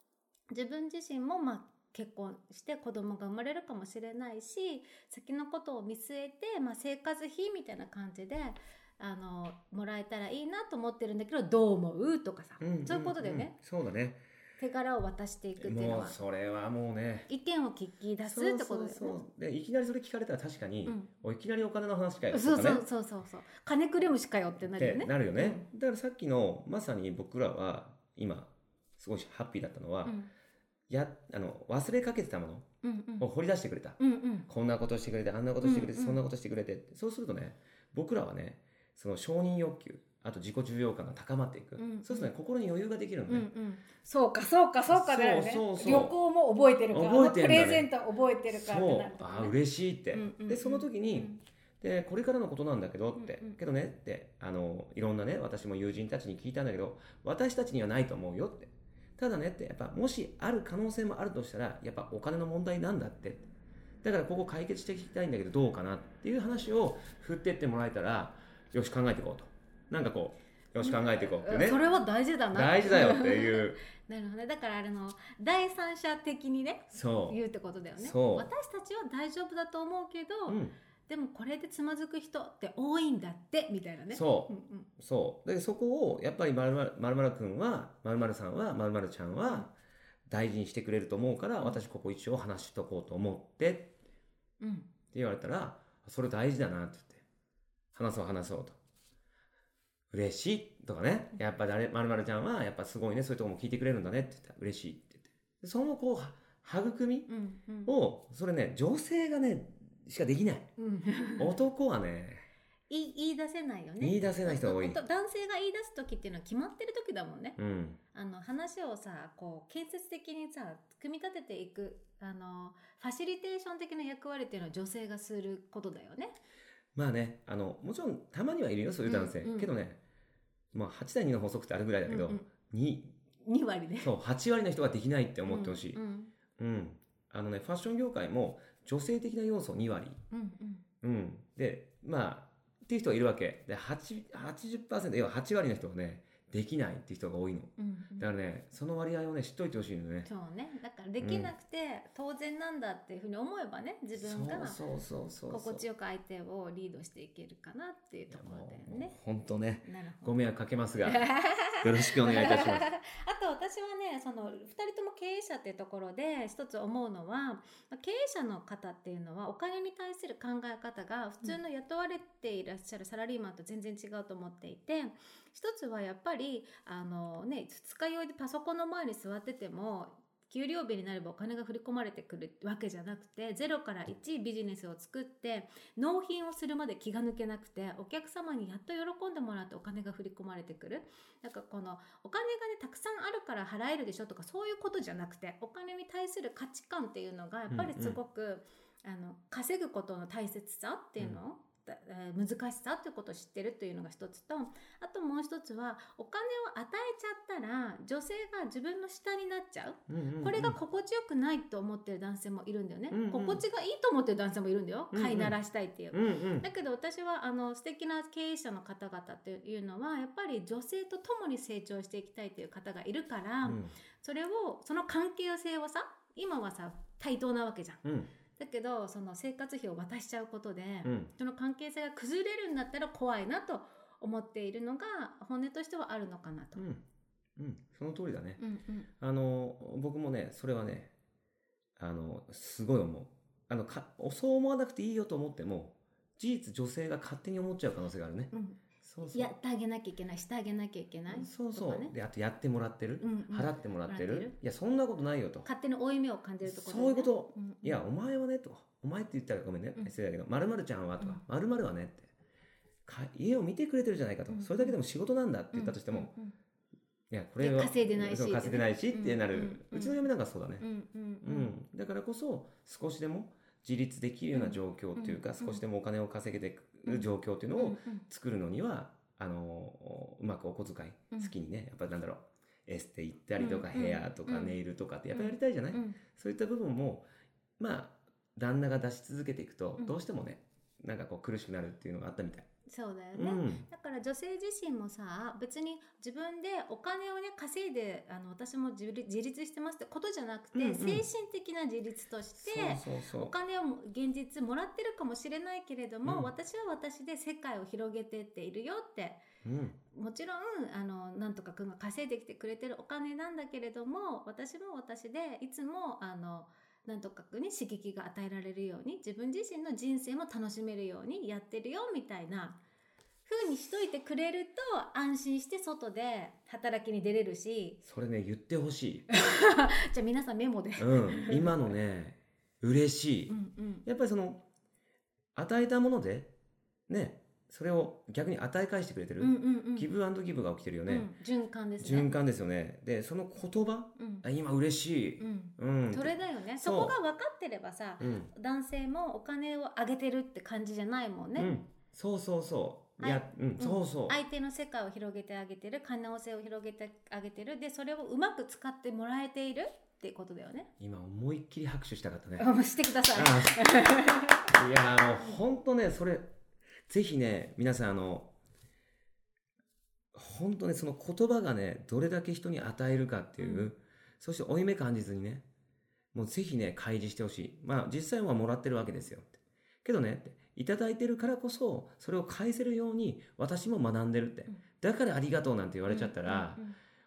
自分自身もまあ結婚して子供が生まれるかもしれないし先のことを見据えて、まあ、生活費みたいな感じであのもらえたらいいなと思ってるんだけどどう思う？とかさ、んんんそういうことだよね。そうだね。手柄を渡していくっていうのもうはそれはもうね。意見を聞き出すってことだよね。そうそうそう。でいきなりそれ聞かれたら確かに、うん。おいきなりお金の話かよとかね。そうそうそうそうそう。金くれ虫かよってなるよね。なるよね、だからさっきのまさに僕らは今すごいハッピーだったのは、うん。やあの忘れかけてたもうんうん。のを掘り出してくれた、うんうん。こんなことしてくれてあんなことしてくれて、うんうんそんなことしてくれて。そうするとね僕らはねその承認欲求あと自己重要感が高まっていく、うん。うんそうするとね心に余裕ができるのうんうね、ん。そうかそうかそうかだよね。そうそう。旅行も覚えてるから覚えてんだね。プレゼント覚えてるからってなるね。あ嬉しいって、うんうんうんでその時に、でこれからのことなんだけどって、うんうん。けどねってあのいろんなね私も友人たちに聞いたんだけど私たちにはないと思うよって。ただねってやっぱもしある可能性もあるとしたらやっぱお金の問題なんだって。だからここ解決していきたいんだけどどうかなっていう話を振ってってもらえたらよし考えていこうと。なんかこうよし考えていこうってね。それは大事だな。大事だよっていう。なるほどね。だからあの第三者的にねそう。言うってことだよね。そう。私たちは大丈夫だと思うけど、うん、でもこれでつまずく人って多いんだってみたいなね。そう。うんうん。そう。で、そこを、やっぱりまるまるくんは、まるまるさんは、まるまるちゃんは、大事にしてくれると思うから、私ここ一応話しとこうと思って、ってうん言われたら、それ大事だなって、話そう話そうと。嬉しいとかね。やっぱ誰、まるまるちゃんは、やっぱすごいね、そういうとこも聞いてくれるんだねって言ったら、嬉しいって言って。でその、こう、は育みを、それね、女性がね、しかできない。うん男はね、言い言い出せないよね言い出せない人が多いお。男性が言い出す時っていうのは決まってる時だもんね、うん。あの話をさこう建設的にさ組み立てていくあのファシリテーション的な役割っていうのは女性がすることだよね。まあね、あの、もちろんたまにはいるよ、そういう男性。うんうんけどね、まあ8対2の法則ってあるぐらいだけど、うんにうん、2割ね。そう、8割の人ができないって思ってほしい。ううん。んあのね、ファッション業界も女性的な要素2割。うんうんうん。で、まあ、っていう人がいるわけ。で、8 80%、要は8割の人がね、できないって人が多いの。うんうんだからね、その割合をね、知っといてほしいのね。そうねだからできなくて当然なんだっていうふうに思えばね自分が。心地よく相手をリードしていけるかなっていうところだよね。本当ね、ご迷惑かけますが、よろしくお願いいたします。と私はねその2人とも経営者っていうところで一つ思うのは経営者の方っていうのはお金に対する考え方が普通の雇われていらっしゃるサラリーマンと全然違うと思っていて一つはやっぱりあの、ね、二日酔いでパソコンの前に座ってても給料日になればお金が振り込まれてくるわけじゃなくて0から1ビジネスを作って納品をするまで気が抜けなくてお客様にやっと喜んでもらってお金が振り込まれてくる。なんかこのお金がねたくさんあるから払えるでしょとかそういうことじゃなくてお金に対する価値観っていうのがやっぱりすごく、あの稼ぐことの大切さっていうのを、だえー難しさっていうことを知ってるというのが一つとあともう一つはお金を与えちゃったら女性が自分の下になっちゃう。うんうんうん。これが心地よくないと思ってる男性もいるんだよね、うんうん。心地がいいと思ってる男性もいるんだよ。うんうん。飼いならしたいっていう、うんうん。だけど私はあの素敵な経営者の方々っていうのはやっぱり女性と共に成長していきたいという方がいるから、うん。それをその関係性をさ今はさ対等なわけじゃん。うんだけどその生活費を渡しちゃうことで、うんその関係性が崩れるんだったら怖いなと思っているのが本音としてはあるのかなと。うんうんその通りだね。うんうんあの僕もねそれはねあのすごい思う。あのかそう思わなくていいよと思っても事実女性が勝手に思っちゃう可能性があるね。うんそうそう。やってあげなきゃいけないしてあげなきゃいけないそうそう。ね。であとやってもらってる、うんうん。払ってもらってる？いやそんなことないよと。勝手に負い目を感じるところだそういうこと。んん。いやお前はねと。お前って言ったらごめんね。うん。失礼だけどまるまるちゃんはとかうん。まるまるはねって。か家を見てくれてるじゃないかと、うんそれだけでも仕事なんだって言ったとしても、うんうんいやこれはで稼いでないし。稼いでないしってなる、ううんうん。ちの嫁なんかそうだね、うんうんううん。んだからこそ少しでも自立できるような状況っていうか、うん少しでもお金を稼げていく状況っていうのを作るのには、あのうまくお小遣い、うん。好きにねやっぱりなんだろうエステ行ったりとか、うんヘアとかうん。ネイルとかってやっぱりやりたいじゃない、うん。そういった部分もまあ旦那が出し続けていくと、うん。どうしてもねなんかこう苦しくなるっていうのがあったみたい。そうだよね、うん。だから女性自身もさ別に自分でお金をね稼いであの私も自立自立してますってことじゃなくて、うんうん。精神的な自立としてお金を現実もらってるかもしれないけれども、うん。私は私で世界を広げてっているよって。うん。もちろんあのなんとかくんが稼いできてくれてるお金なんだけれども私も私でいつもあのなんとかくんに刺激が与えられるように自分自身の人生も楽しめるようにやってるよみたいな風にしといてくれると安心して外で働きに出れるし。それね言ってほしい、じゃあ皆さんメモで。うん、今のね嬉しい、うんうん。やっぱりその与えたものでねそれを逆に与え返してくれてる、うんうんうん。ギブアンドギブが起きてるよね、うん。循環ですね。循環ですよね。でその言葉うん。あ今嬉しい、うん。うん。それだよね。そこが分かってればさ、うん。男性もお金をあげてるって感じじゃないもんね。うん、そうそうそう。いあや、うん、そうそう、相手の世界を広げてあげてる可能性を広げてあげてる。でそれをうまく使ってもらえているっていうことだよね。今思いっきり拍手したかったね。あしてください。あいやあの本当ねそれぜひね皆さんあの本当ねその言葉がねどれだけ人に与えるかっていう、うん。そして負い目感じずにねもうぜひね開示してほしい。まあ実際はもらってるわけですよ。けどねっていただいてるからこそそれを返せるように私も学んでるって、うん。だからありがとうなんて言われちゃったら、